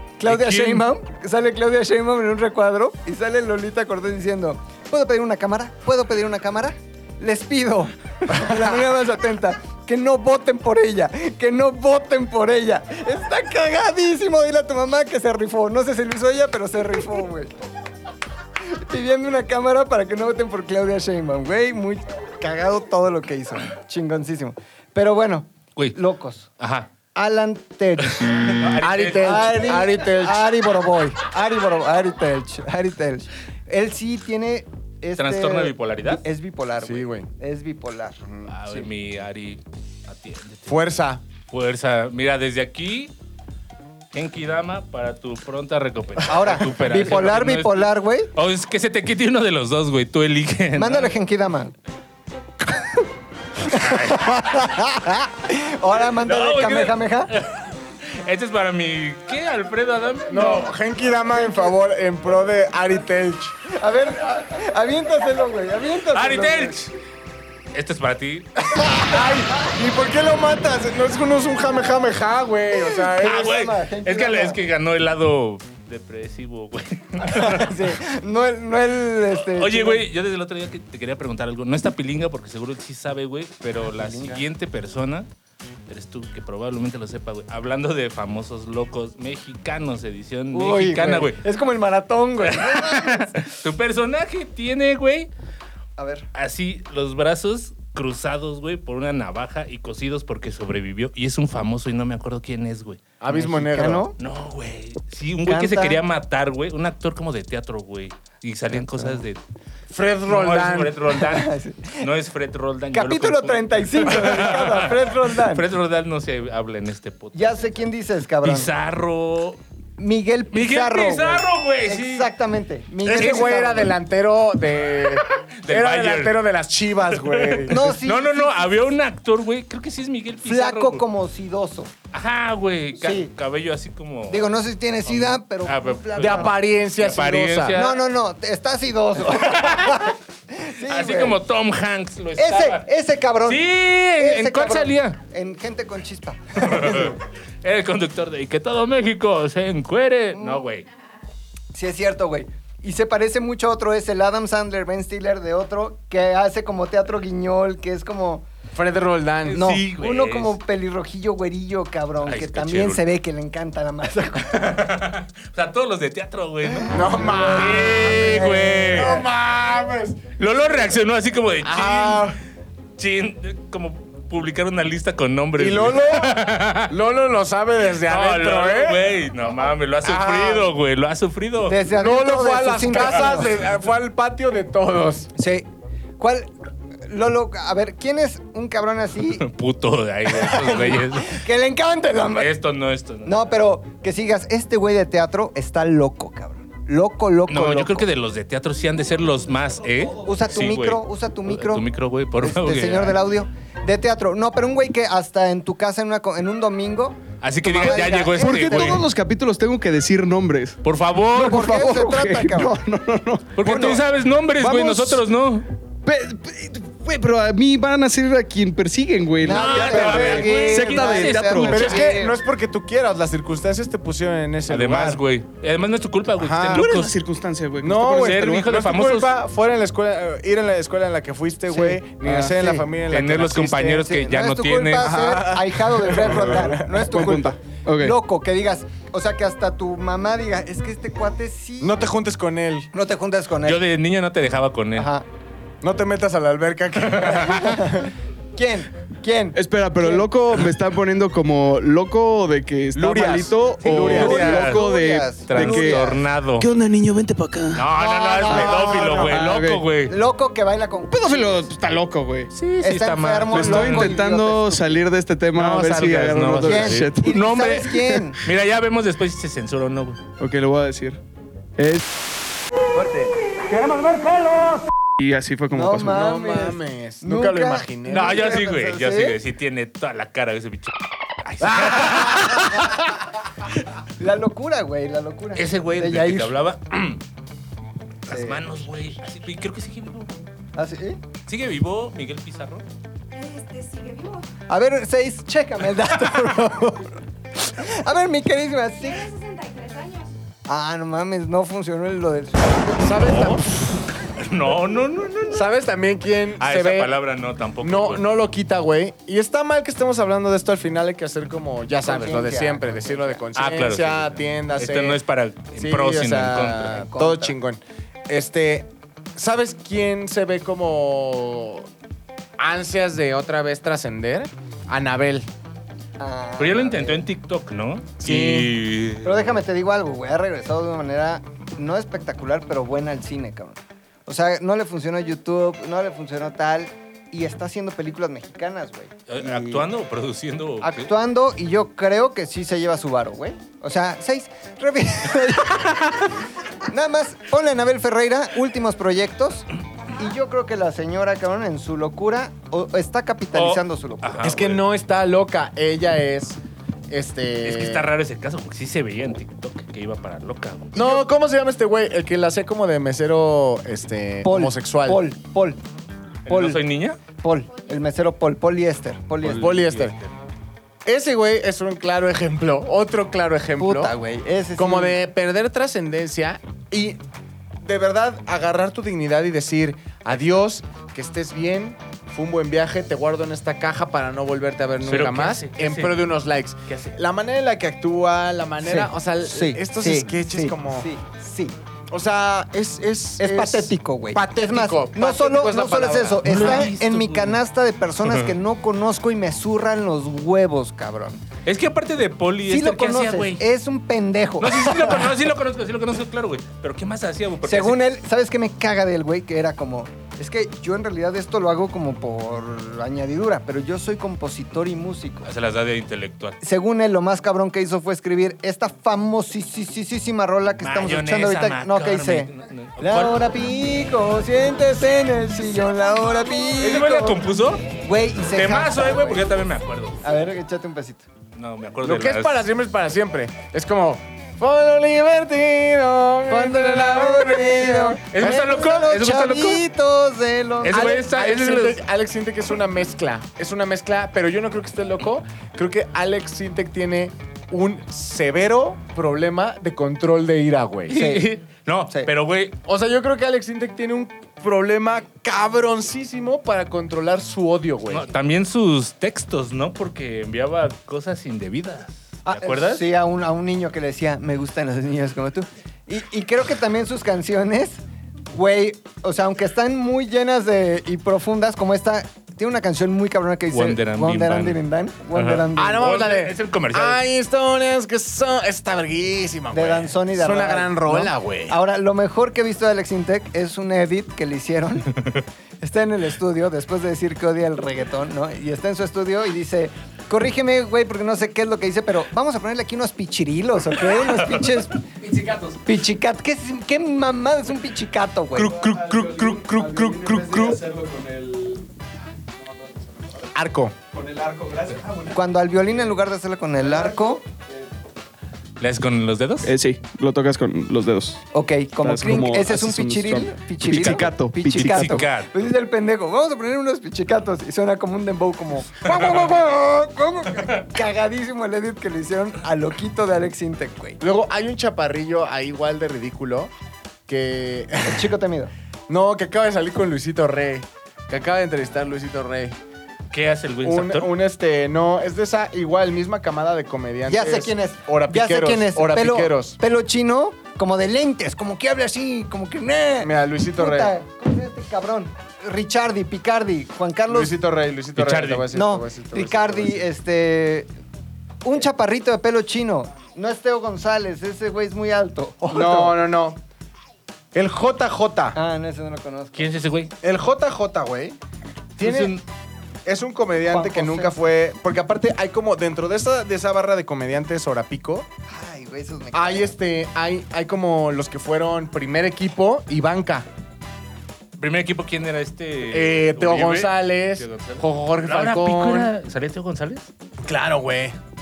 Claudia ¿De quién? Sheinbaum. Sale Claudia Sheinbaum en un recuadro. Y sale Lolita Cortés diciendo, ¿puedo pedir una cámara? ¿Puedo pedir una cámara? Les pido, a la manera más atenta, que no voten por ella. Que no voten por ella. Está cagadísimo. Dile a tu mamá que se rifó. No sé si lo hizo ella, pero se rifó, güey. Pidiendo una cámara para que no voten por Claudia Sheinbaum, güey. Muy cagado todo lo que hizo. Chingoncísimo. Pero bueno, Güey. locos. Ajá. Alan Telch. Ari Telch. Ari, Ari Telch. Ari Boroboy. Ari Boroboy. Ari Telch. Ari Telch. Él sí tiene... este- ¿Trastorno de bipolaridad? Es bipolar, Sí, güey. güey. Es bipolar. A ver, mi Ari, atiéndete. Fuerza. Fuerza. Mira, desde aquí en Kidama para tu pronta recompensa. Ahora, Recuperación, bipolar, porque no es- bipolar, güey. O es que se te quite uno de los dos, güey. Tú eliges. ¿no? Mándale Genkidama. Ahora No, mándale güey, Kamehameha. Este es para mi. ¿Qué? ¿Alfredo Adame? No, Genki Dama en favor, en pro de Ari Telch. A ver, a- aviéntaselo, güey. Aviéntaselo. ¡Ari güey. Telch! Este es para ti. Ay, ¿y por qué lo matas? No es uno es un jame jame ja, güey. O sea, Ah, es... güey. Genkidama, Genkidama. Es que, es que ganó el lado depresivo, güey. Sí, No el, no el, este. Oye, chino. güey, yo desde el otro día que te quería preguntar algo. No está pilinga porque seguro sí sabe, güey, pero la siguiente persona eres tú que probablemente lo sepa, güey. Hablando de famosos locos mexicanos, edición Uy, mexicana, güey. Es como el maratón, güey. Tu personaje tiene, güey, A ver. así los brazos cruzados, güey, por una navaja y cosidos porque sobrevivió. Y es un famoso y no me acuerdo quién es, güey. Abismo negro. ¿Mexicano? No, güey. Sí, un güey que se Canta. quería matar, güey. Un actor como de teatro, güey. Y salían cosas de... Fred No es Roldán. Fred Roldán. No es Fred Roldán. yo lo Capítulo confundo. 35 dedicado a Fred Roldán. Fred Roldán no se habla en este podcast. Ya sé quién dices, cabrón. Pizarro. Miguel Miguel Pizarro. Pizarro, güey, sí. Exactamente. Miguel Ese güey Pizarro. era delantero de... Del era Bayern. delantero de las chivas, güey. No, sí. no, no, sí, no. Había un actor, güey. Creo que sí es Miguel Pizarro. Flaco güey. como sidoso. Ajá, güey. ca- Sí. Cabello así como... Digo, no sé si tiene sida, pero. Ah, pero- flaco. De apariencia, De apariencia. sidosa. No, no, no. Está sidoso. Sí, así güey. como Tom Hanks lo Ese, estaba. ese cabrón. Sí, ¿en Ese cuál cabrón. salía? En Gente con Chispa. Era el conductor de... Y que todo México se encuere. No, güey. Sí, es cierto, güey. Y se parece mucho a otro, es el Adam Sandler, Ben Stiller de otro, que hace como teatro guiñol, que es como. Fred Roldán. No, Sí, güey. uno como pelirrojillo, güerillo, cabrón, Ay, que es también cachero. se ve que le encanta la masa. o sea, todos los de teatro, güey. No, No mames. Sí, güey. No mames. Lolo reaccionó así como de chin, Ah. chin, como publicar una lista con nombres. Y güey. Lolo, Lolo lo sabe desde No, adentro, Lolo, ¿eh? güey, no mames, lo ha Ah. sufrido, güey, lo ha sufrido. Desde adentro Lolo de fue a sus las cinco casas, años. de- eh, fue al patio de todos. Sí. ¿Cuál? Lolo, a ver, ¿quién es un cabrón así Puto de ahí, de esos güeyes. que le encanta la masa? Esto no, esto no. No, pero que sigas, este güey de teatro está loco, cabrón. Loco, loco, No, loco. yo creo que de los de teatro sí han de ser los más, ¿eh? Usa tu Sí, güey. micro, usa tu micro. Tu micro, güey, por Este, favor. güey. señor del audio. De teatro. No, pero un güey que hasta en tu casa en, una co- en un domingo. Así que Tu digas, mamá ya diga, llegó ¿Por este, qué güey. todos los capítulos tengo que decir nombres? Por favor, ¿Por, qué favor, se trata, güey. cabrón? No, no, no. porque tú Bueno, sabes nombres, güey, vamos. nosotros no. pe- pe- Güey, pero a mí van a ser a quien persiguen, güey. No, La- ya te la- vergué, Secta güey. de teatro. Sí. Pero es que no es porque tú quieras, las circunstancias te pusieron en ese Además, lugar. güey. Además no es tu culpa, güey, que Ajá. estén Tú eres la locos. circunstancia, güey. que te No, pones güey, a ser trabajar. hijo de no es tu famosos. culpa fuera en la escuela, eh, ir en la escuela en la que fuiste, Sí. güey, ni Ah, nacer en la sí. familia en la Tener que los naciste. compañeros que Sí. ya no no es tu tienes. culpa ser ahijado de Fred Roldán. No es tu Buen culpa. punto. Ok. Loco, que digas. O sea, que hasta tu mamá diga, es que este cuate sí. No te juntes con él, no te juntas con él. Yo de niño no te dejaba con él. Ajá. no te metas a la alberca. que- ¿Quién? ¿Quién? Espera, pero el loco me está poniendo como loco de que está Lurias. malito Sí, o Lurias. loco de, Lurias. de que... Trastornado. onda, niño? Vente para acá. No, no, no, es No, Ah, pedófilo, no, güey. no. Loco, güey. Loco que baila con. Pedófilo está loco, güey. Sí, Está enfermo, Me estoy loco, intentando idiota. salir de este tema No a ver si salgas, agarro no otro vas a ¿Quién? shit. ¿Y No, hombre. ¿Sabes quién? Mira, ya vemos después si se censura o no, güey. Ok, lo voy a decir. Es... Y así fue como No pasó. mames. No mames, nunca, lo Nunca- imaginé. No, ¿Nunca yo sí, lo güey. Yo pensaste? sí, güey. Sí tiene toda la cara de ese bicho. Ay, sí. La locura, güey, la locura. Ese güey de del que Yair. te hablaba. Las manos, güey. Así, güey, Creo que sigue vivo. ¿Ah, sí? ¿Sigue vivo Miguel Pizarro? Ah, Este sigue vivo. A ver, seis, chécame el dato, bro. A ver, mi queridísima, sí. Tiene 63 años. Ah, no mames, no funcionó lo del. ¿Sabes, tam- No, no, no, no. no. ¿Sabes también quién Ah, se esa ve? palabra no tampoco. No, güey. no lo quita, güey. Y está mal que estemos hablando de esto al final. Hay que hacer como, ya sabes, lo de Conciencia, siempre. Decirlo de Ah, conciencia, claro. sí, sí. tiendas. eh. Esto no es para en pro, sino en contra. contra. Todo chingón. Este, ¿sabes quién se ve como ansias de otra vez trascender? Anabel. Ah, Pero ya lo a intentó ver. en TikTok, ¿no? Sí. Y- Pero déjame te digo algo, güey. Ha regresado de una manera no espectacular, pero buena al cine, cabrón. O sea, no le funcionó YouTube, no le funcionó tal. y está haciendo películas mexicanas, güey. Eh, Y- ¿Actuando o produciendo? o qué? Actuando y yo creo que sí se lleva su varo, güey. O sea, seis. Revi- Nada más, ponle a Anabel Ferreira, últimos proyectos. Y yo creo que la señora, cabrón, en su locura, o- está capitalizando O- su locura. Oh, Ajá, es que Ah, güey. no está loca. Ella es. Este. Es que está raro ese caso, porque sí se veía en TikTok que iba para loca. güey. No, ¿cómo se llama este güey? El que la hacía como de mesero este, Paul, homosexual. Paul, Paul, Paul. ¿No soy niña? Paul, el mesero Paul, poliéster, poliéster. Poliéster. Ese güey es un claro ejemplo. Otro claro ejemplo. Puta, güey. Ese como sí. de perder trascendencia y de verdad agarrar tu dignidad y decir adiós, que estés bien, fue un buen viaje, te guardo en esta caja para no volverte a ver Pero nunca ¿qué más hace? ¿Qué en hace? pro de unos likes. ¿Qué hace? La manera en la que actúa, la manera, Sí, o sea, sí, estos sí, sketches sí, como Sí, sí. o sea, es es Es, patético, güey. Patético. Es más, no patético solo es es, la no solo es palabra. eso. No lo está he visto, en mi güey. canasta de personas que no conozco y me zurran los huevos, cabrón. Es que aparte de Poli, Sí este, lo ¿qué hacía, conoces. güey? es un pendejo. No, sí, sí lo conozco, sí lo conozco, sí lo conozco, claro, güey. Pero ¿qué más hacía, güey? Porque Según hace- él, ¿sabes qué me caga del güey? Que era como. Es que yo en realidad esto lo hago como por añadidura, pero yo soy compositor y músico. Ah, Se las da de intelectual. Según él, lo más cabrón que hizo fue escribir esta famosísima rola que estamos escuchando Mayonesa, ahorita. no, que hice. McCormick, no, no. La ¿Cuál? hora pico, siéntese en el sillón, la hora ¿Ese güey la pico. compuso? Güey, y se Temazo, jacta, eh, güey, porque yo también me acuerdo. A ver, échate un pesito. No, me acuerdo Lo de que es las- para siempre es para siempre. Es como. Polo libertino. Cuando el aburrido. Es un gusta loco. Es un gusta loco. chavitos de los... Ese güey Alex, está- Alex ese es Sintek- Alex Sintek es una mezcla. Es una mezcla, pero yo no creo que esté loco. Creo que Alex Sintek tiene un severo problema de control de ira, güey. Sí. No, Sí. pero güey, O sea, yo creo que Alex Sintek tiene un problema cabroncísimo para controlar su odio, güey. no, también sus textos, ¿no? Porque enviaba cosas indebidas. ¿Te Ah, acuerdas? Sí, a un, a un niño que le decía, me gustan los niños como tú. Y, y creo que también sus canciones, güey, o sea, aunque están muy llenas de y profundas como esta, tiene una canción muy cabrona que dice... Wonder and Bim Wonder Bam". and Bim Bam, Wonder Ajá. and Bim Ah, no vamos a Oye, ver. es el comercial. Hay historias que son. Está verguísima, De Ah, güey. danzón y de Es una arrabal, gran ¿no? rola, güey. Ahora, lo mejor que he visto de Alex Intec es un edit que le hicieron. está en el estudio, después de decir que odia el reggaetón, ¿no? Y está en su estudio y dice, corrígeme, güey, porque no sé qué es lo que dice, pero vamos a ponerle aquí unos pichirilos, ¿o qué? Unos pinches... Pichicatos. Pichicat. ¿Qué, es- qué mamada es un pichicato, güey? Cru, cru, cru, cru, cru, cru, cru, cru. Arco. Cuando al violín, en lugar de hacerlo con el arco, ¿Le haces con los dedos? Eh, sí, lo tocas con los dedos. ok, como Estás clink, como- ese es un haces un pichiril. strum. pichirilo. Pichicato, Pichicato. pichicato. Pues dice el pendejo, vamos a poner unos pichicatos. Y suena como un dembow, como... Cagadísimo el edit que le hicieron a loquito de Alex Intec, güey. Luego hay un chaparrillo ahí igual de ridículo que... El chico temido. No, que acaba de salir con Luisito Rey. Que acaba de entrevistar Luisito Rey. ¿Qué hace el güey Un, actor? un, este, no, es de esa igual misma camada de comediantes. Ya sé quién es. Ya Orapiqueros. sé quién es. Pelo, Orapiqueros. pelo chino, como de lentes, como que habla así, como que... "Nah". Mira, Luisito Puta, Rey. ¿cómo se llama este cabrón? Richardi, Picardi, Juan Carlos. Luisito Rey, Luisito Pichardi. Rey. te voy a decir, te no, voy a decir, te voy a decir, te voy Picardi, a decir. este. Un chaparrito de pelo chino. No es Teo González, ese güey es muy alto. Otro. No, no, no. El JJ. Ah, no, ese no lo conozco. ¿Quién es ese güey? El JJ, güey. Tiene... Es un- Es un comediante Juan que José. nunca fue. Porque aparte hay como dentro de esa, de esa barra de comediantes hora pico, Ay, güey, esos me hay este. Hay, hay como los que fueron primer equipo y banca. Primer equipo, ¿quién era este? Eh, Teo Uribe? González, Teo González. Jorge ¿No era Pico, Falcón. era- ¿Salía Teo González? Claro, güey.